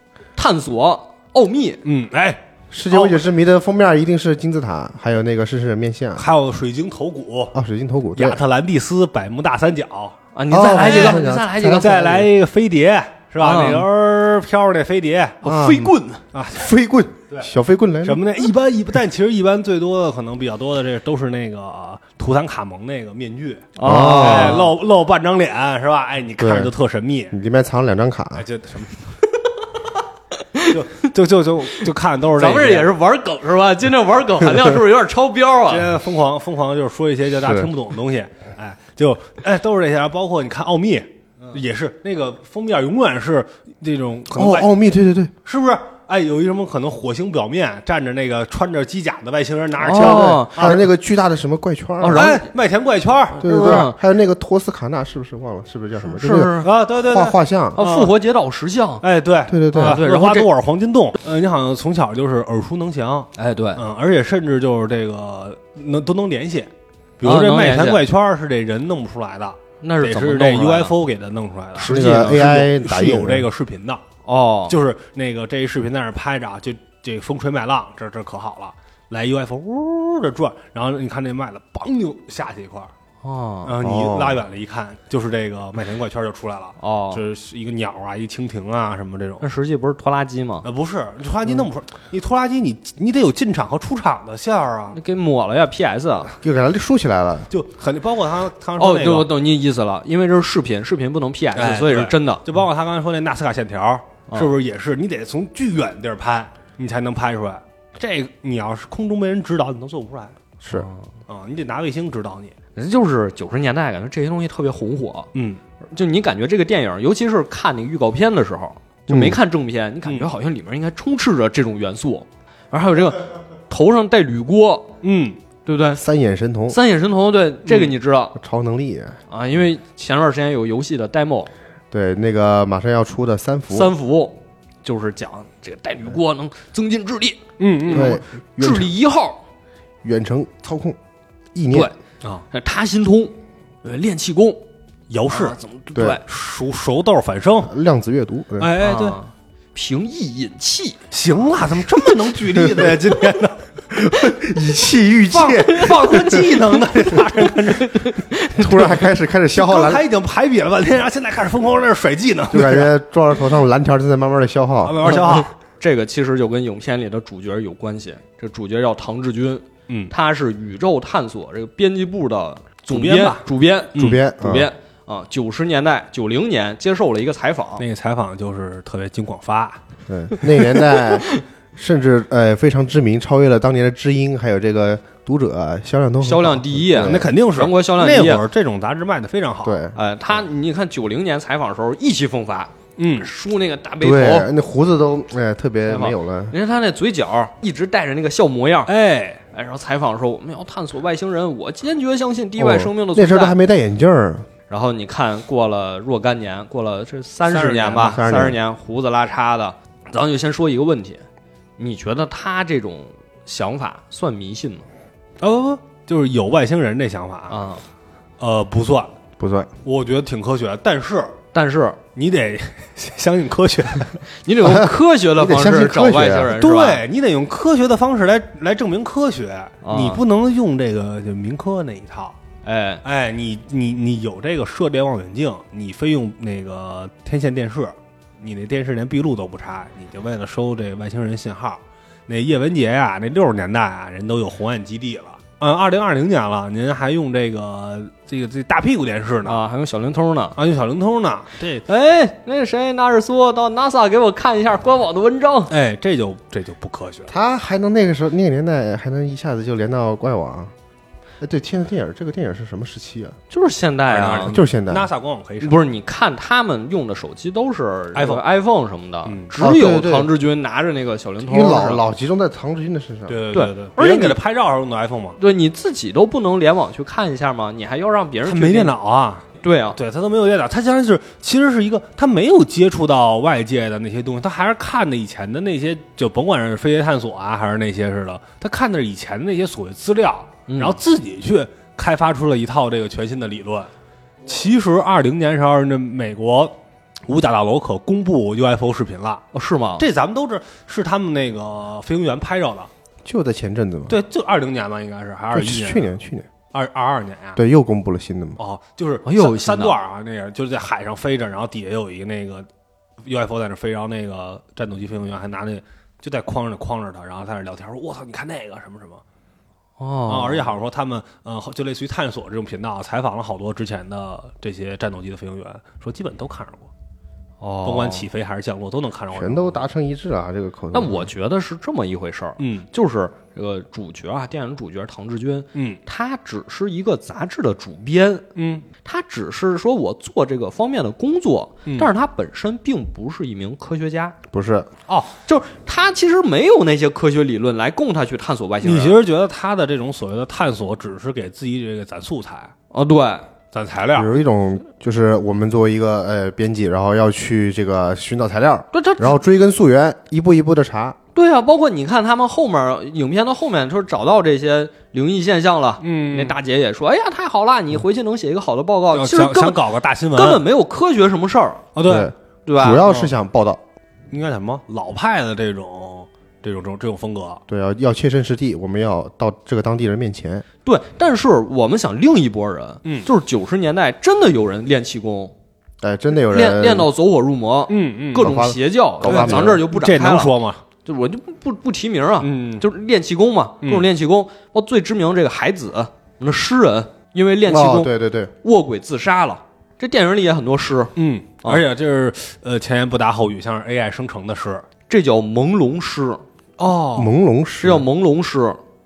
探索奥秘，嗯，哎，世界未解之谜》的封面一定是金字塔，还有那个狮身面像还有水晶头骨、啊，水晶头骨，对亚，特兰蒂斯、百慕大三角，啊，你再来几个，哦你再来几个，再来一个飞碟，是吧？啊那个儿飘着那飞碟啊飞棍，飞棍，小飞棍来了什么的，一般一般，但其实一般最多的可能比较多的，这都是那个图坦卡蒙那个面具，哦哎，露露半张脸是吧？哎，你看着对就特神秘，你里面藏了两张卡哦哎，，就什么。就就就就就看都是咱们这这也是玩梗是吧？今天玩梗含量是不是有点超 标之啊？间疯狂疯狂就是说一些叫大家是听不懂的东西，哎，就哎都是这些，包括你看《奥秘》也是那个封面永远是这种可能哦，外、奥秘，对对对，是不是？哎，有一什么可能火星表面站着那个穿着机甲的外星人拿着枪，哦还有那个巨大的什么怪圈儿啊哦然后哎，麦田怪圈儿对是不对是对，还有那个托斯卡纳是不是忘了？是不是叫什么？是就那个是是啊，对对对画，画像，啊，复活节岛石像，哎对对对对啊对厄然后瓜这多尔黄金洞，呃，你好像从小就是耳熟能详，哎，对，嗯，而且甚至就是这个能都能联系，比啊如这能麦联系田怪圈儿是这人弄不出来的，那得怎么是弄这出来的 UFO 给它弄出来的。实那际呢个 AI 打是有印这个视频的，哦，就是那个这一视频在那儿拍着啊，就这风吹麦浪，这这可好了，来 UFO 呜的转，然后你看这麦子梆就下去一块儿，哦然后你拉远了一看，就是这个麦田怪圈就出来了，哦，这是一个鸟啊，一蜻蜓啊什么这种。那实际不是嗯拖拉机吗？呃，不是，拖拉机弄不出来，你拖拉机你你得有进场和出场的线儿啊，那给抹了呀，PS 啊。又给它竖起来了。就很包括他他说哦，那对，我个，懂你意思了，因为这是视频，视频不能 PS，、哎所以是对真的。就包括他刚才说那纳斯卡线条，嗯是不是也是你得从巨远地儿拍，你才能拍出来。这个你要是空中没人指导，你都做不出来是，哦啊，你得拿卫星指导你。人就是九十年代，感觉这些东西特别红火。嗯，就你感觉这个电影，尤其是看那个预告片的时候，就没看正片，你感觉好像里面应该充斥着这种元素。然后还有这个头上带铝锅，嗯，对不对？三眼神童，三眼神童，对这个你知道、超能力，啊？因为前段时间有游戏的 demo 对那个马上要出的三伏，三伏，就是讲这个带铝锅能增进智力，嗯对智力一号，远程操控，意念对啊，他心通，呃，练气功，姚氏啊怎么对对？熟熟豆反生，量子阅读，对哎哎对，啊，平易引气，行了，怎么这么能举 例子呀？今天 的以气 御放剑，放过技能的这大人，突然还开始开始消耗刚才蓝，已经排比了半天，然后现在开始疯狂在这甩技能，就感觉撞到头上蓝条正在慢慢的消啊耗。慢慢消耗。 这个其实就跟影片里的主角有关系。这主角叫唐志军，嗯他是宇宙探索这个编辑部的总主编编吧、主编、主编，嗯主编啊。九十年代，九零年接受了一个采访， 那个采访就是特别金广发，嗯，对，那个年代甚至呃非常知名，超越了当年的知音，还有这个读者呃销量都很销量好第一啊对那肯定是全国销量那第一会儿这种杂志卖的非常好。，对哎，他你看九零年采访的时候意气风发，嗯，梳那个大背头，对，那胡子都哎特别采访没有了。人家他那嘴角一直带着那个笑模样。哎，哎，然后采访说我们要探索外星人，我坚决相信地外生命的哦那存时在。候都还没戴眼镜儿，然后你看，过了若干年，过了这三30十年吧，吧30三十年胡子拉碴的，咱就先说一个问题：你觉得他这种想法算迷信吗？啊不不，就是有外星人这想法，啊、呃，不算，不算，我觉得挺科学，但是但是你得 相信科学，你得用科学的你得方相式信找科学外星人，是吧？对你得用科学的方式来来证明科学，你不能用这个就民科那一套。哎，哎，你你你有这个射电望远镜，你非用那个天线电视，你那电视连闭路都不插，你就为了收这外星人信号。那叶文洁呀、那六十年代啊，人都有红岸基地了。嗯，二零二零年了，您还用这个这个这大屁股电视呢？啊，还有小灵通呢。啊，用小灵通呢？这哎，那谁纳尔苏到 NASA 给我看一下官网的文章。哎，这就这就不科学了。他还能那个时候那个年代还能一下子就连到怪网。哎，对，现在电影这个电影是什么时期啊？就是现代啊嗯，就是现在。 NASA 官网可以上，不是，你看他们用的手机都是 iPhone iPhone 啊什么的，嗯只哦对有对唐志军拿着那个小灵因通为是吧，老老集中在唐志军的身上。对对对，而且别人给你他拍照时候用的 iPhone 嘛，对，你自己都不能联网去看一下吗？你还要让别人他去没给电你？脑啊。对啊，对他都没有跌倒，他当然是其实是一个他没有接触到外界的那些东西，他还是看的以前的那些，就甭管是飞碟探索啊，还是那些似的，他看的是以前的那些所谓资料，嗯然后自己去开发出了一套这个全新的理论。其实二零年时候，那美国五角大楼可公布 UFO 视频了，哦，是吗？这咱们都知是他们那个飞行员拍着的，就在前阵子嘛。对，就二零年吧，应该是还是二就一去年去嗯年，二二二年呀、对，又公布了新的嘛。哦，就是哎呦三有新的三段啊，那个就是在海上飞着，然后底下有一个那个 UFO 在那飞，然后那个战斗机飞行员还拿那就在框着框着他，然后在那聊天说：“我操，你看那个什么什么啊！”哦，而且好像说他们呃，就类似于探索这种频道采访了好多之前的这些战斗机的飞行员，说基本都看着过，哦，甭管起。飞还是降落都能看着过。全都达成一致啊，这个口头。但哦我觉得是这么一回事儿，嗯就是这个主角啊，电影主角唐志军，嗯他只是一个杂志的主编，嗯他只是说我做这个方面的工作，嗯但是他本身并不是一名科学家，不是哦，就是他其实没有那些科学理论来供他去探索外星你人。其实觉得他的这种所谓的探索只是给自己这个攒素材、哦，对，啊攒材料，有一种，就是我们作为一个呃编辑，然后要去这个寻找材料，对他然后追根溯源，一步一步的查。对啊，包括你看他们后面影片的后面，就是找到这些灵异现象了。嗯那大姐也说：“哎呀，太好了，你回去能写一个好的报告。”哦其实想根想本搞个大新闻，根本没有科学什么事儿，啊对，对吧？哦主要是想报道。应该什么老派的这种这种这种这种风格。对，要要切身实地，我们要到这个当地人面前。对，但是我们想另一拨人，嗯就是九十年代真的有人练气功，哎，真的有人练练到走火入魔，嗯嗯各搞种花邪教，搞花咱名这儿就不展这开能了，说吗？就我就不不不提名啊，嗯，就是练气功嘛，各嗯种练气功。哦，最知名这个海子，我们的诗人，因为练气哦功对对对，卧轨自杀了。这电影里也很多诗，嗯，啊而且就是呃前言不搭后语，像是 AI 生成的诗这叫朦胧诗，哦，朦胧这诗叫朦胧诗。